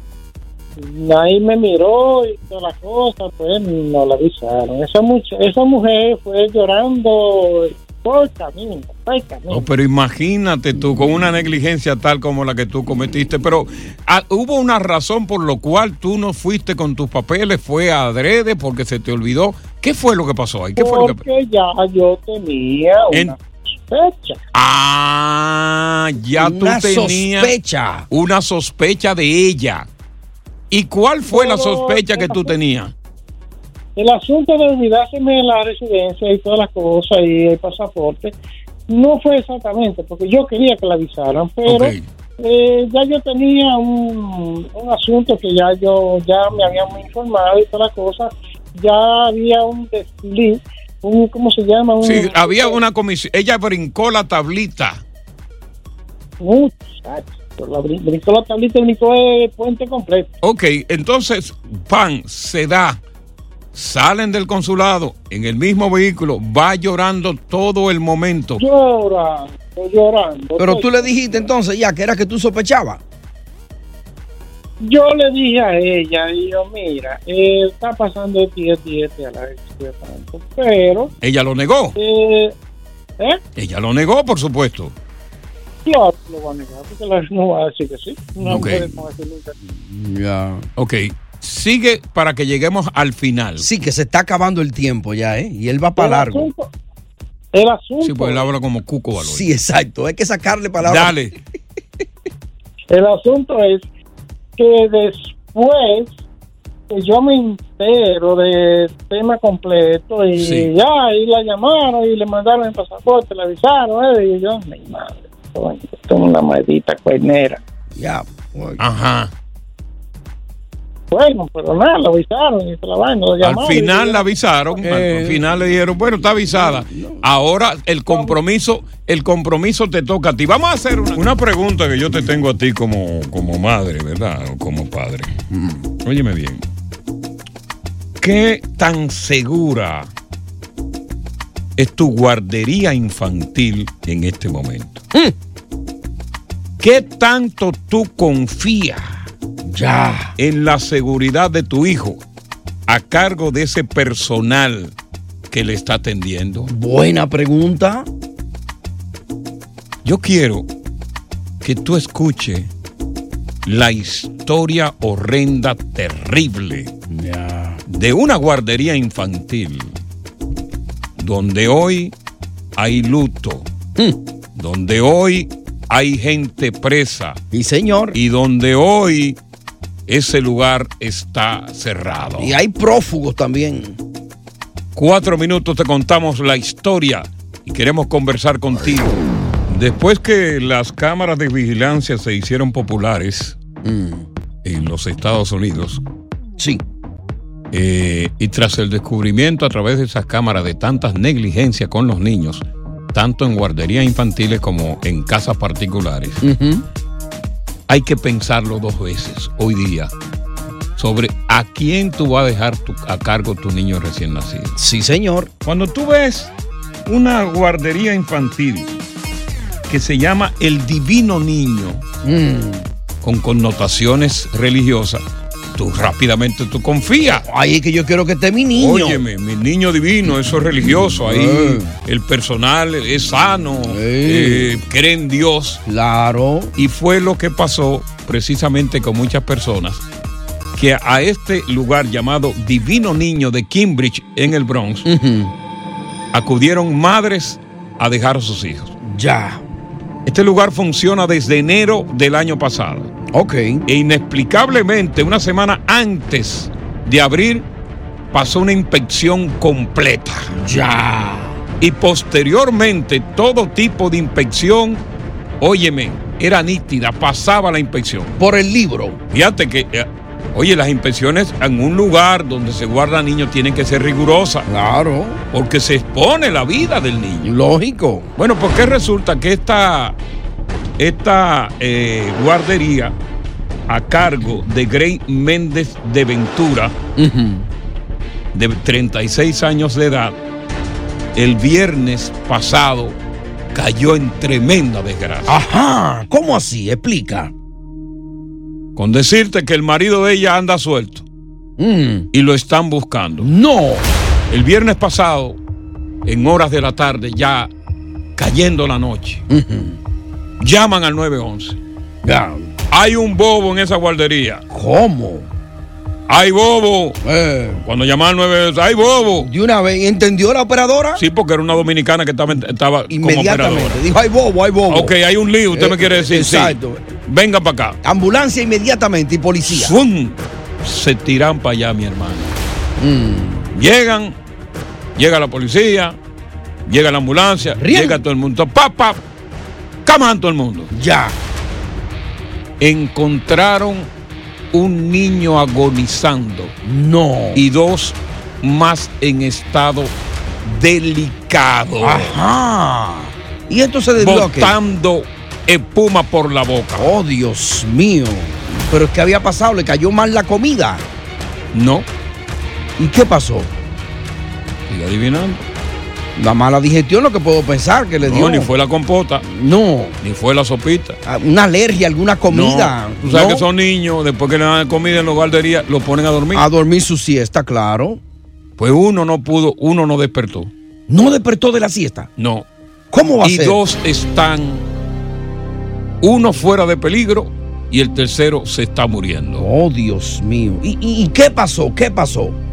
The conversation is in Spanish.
Ahí me miró y toda la cosa, pues no la avisaron. Esa, mucha, esa mujer fue llorando por el camino, por el camino. No, pero imagínate tú con una negligencia tal como la que tú cometiste. Pero ah, hubo una razón por lo cual tú no fuiste con tus papeles, fue adrede porque se te olvidó. ¿Qué fue lo que pasó ahí? ¿Qué fue lo que Porque ya yo tenía una En- sospecha. Ah, ya Una tú tenías sospecha. una sospecha de ella. ¿Y cuál fue la No, sospecha que no. tú tenías? El asunto de olvidárseme la residencia y todas las cosas y el pasaporte no fue exactamente, porque yo quería que la avisaran, pero eh, ya yo tenía un, un asunto que ya yo ya me habían informado y todas las cosas, ya había un desliz, un, ¿cómo se llama? Un, Sí, había una comisión. Ella brincó la tablita. Muchacho, la brin- brincó la tablita y brincó el puente completo. Ok, entonces, pan, se da. Salen del consulado en el mismo vehículo, va llorando todo el momento. Llorando, llorando. Pero tú le dijiste entonces ya que era que tú sospechabas. Yo le dije a ella, y yo, mira, eh, está pasando el 10, 10 a la vez, tanto, pero... Ella lo negó. Eh, ¿eh? Ella lo negó, por supuesto. Claro, lo va a negar, porque la, no va a decir que sí. Una Ok. mujer no va a decir nunca. Ok, sigue para que lleguemos al final. Sí, que se está acabando el tiempo ya, ¿eh? Y él va para El largo. El asunto. Sí, pues él habla como cuco valor. Sí, exacto. Hay que sacarle palabras. Dale. El asunto es que después que yo me entero del tema completo y Sí. ya, y la llamaron y le mandaron el pasaporte, le avisaron, ¿eh? y yo, mi madre, esto es una maldita cuernera. Ya. Ajá. Bueno, pero nada, la avisaron y trabajan, la Al llamaron. final la avisaron, al final le dijeron, bueno, está avisada. Ahora el compromiso, el compromiso te toca a ti. Vamos a hacer una, una pregunta que yo te tengo a ti como, como madre, ¿verdad? O como padre. Mm, Óyeme bien. ¿Qué tan segura es tu guardería infantil en este momento? Mm. ¿Qué tanto tú confías ya en la seguridad de tu hijo a cargo de ese personal que le está atendiendo? Buena pregunta. Yo quiero que tú escuches la historia horrenda, terrible de una guardería infantil donde hoy hay luto, Mm. donde hoy hay gente presa. Y señor. Y donde hoy ese lugar está cerrado. Y hay prófugos también. Cuatro minutos te contamos la historia y queremos conversar contigo. Después que las cámaras de vigilancia se hicieron populares Mm. en los Estados Unidos. Eh, Sí. y tras el descubrimiento a través de esas cámaras de tantas negligencias con los niños, tanto en guarderías infantiles como en casas particulares, hay que pensarlo dos veces hoy día sobre a quién tú vas a dejar tu- a cargo tu niño recién nacido. Sí, señor. Cuando tú ves una guardería infantil que se llama El Divino Niño, con connotaciones religiosas, tú rápidamente tú confías. Ahí es que yo quiero que esté mi niño. Óyeme, mi niño divino, eso es religioso. Ahí Eh. el personal es sano, eh, cree en Dios. Claro. Y fue lo que pasó precisamente con muchas personas que a este lugar llamado Divino Niño de Cambridge en el Bronx acudieron madres a dejar a sus hijos. Ya. Este lugar funciona desde enero del año pasado. Ok. E inexplicablemente, una semana antes de abrir, pasó una inspección completa. Ya. Y posteriormente, todo tipo de inspección, óyeme, era nítida, pasaba la inspección. Por el libro. Fíjate que, eh, oye, las inspecciones en un lugar donde se guarda niños tienen que ser rigurosas. Claro. Porque se expone la vida del niño. Lógico. Bueno, porque resulta que esta, esta eh, guardería a cargo de Grey Méndez de Ventura, de 36 años de edad, el viernes pasado cayó en tremenda desgracia. Ajá. Ah, ¿Cómo así? Explica. Con decirte que el marido de ella anda suelto y lo están buscando. Mm. No. El viernes pasado, en horas de la tarde, ya cayendo la noche, llaman al 911. Ya. Hay un bobo en esa guardería. ¿Cómo? Eh. Hay bobo. Cuando llamaban nueve veces, hay bobo. De una vez, ¿entendió la operadora? Sí, porque era una dominicana que estaba, estaba como Inmediatamente. operadora. Dijo, hay bobo, hay bobo. Ok, hay un lío, usted Eh, me quiere decir. sí. Exacto. Venga para acá. Ambulancia inmediatamente y policía. ¡Fum! Se tiran para allá, mi hermano. Llegan, llega la policía, llega la ambulancia, llega todo el mundo. ¡Pap, pap! ¡Caman todo el mundo! Ya. Encontraron un niño agonizando No. y dos más en estado delicado. Ajá. Ah. Y esto se debió a qué? Botando espuma por la boca. Oh, Dios mío. Pero es que había pasado, le cayó mal la comida. No. ¿Y qué pasó? Y adivinando. La mala digestión, lo que puedo pensar que le dio. No, ni fue la compota, No. ni fue la sopita. Ah, Una alergia, alguna comida. No. Tú sabes ¿no? que son niños, después que le dan comida en los guarderías, los ponen a dormir. A dormir su siesta, claro. Pues uno no pudo, uno no despertó. No despertó de la siesta. No. ¿Cómo va a y ser? dos están, uno fuera de peligro y el tercero se está muriendo. Oh, Dios mío. ¿Y, y- y qué pasó? ¿Qué pasó?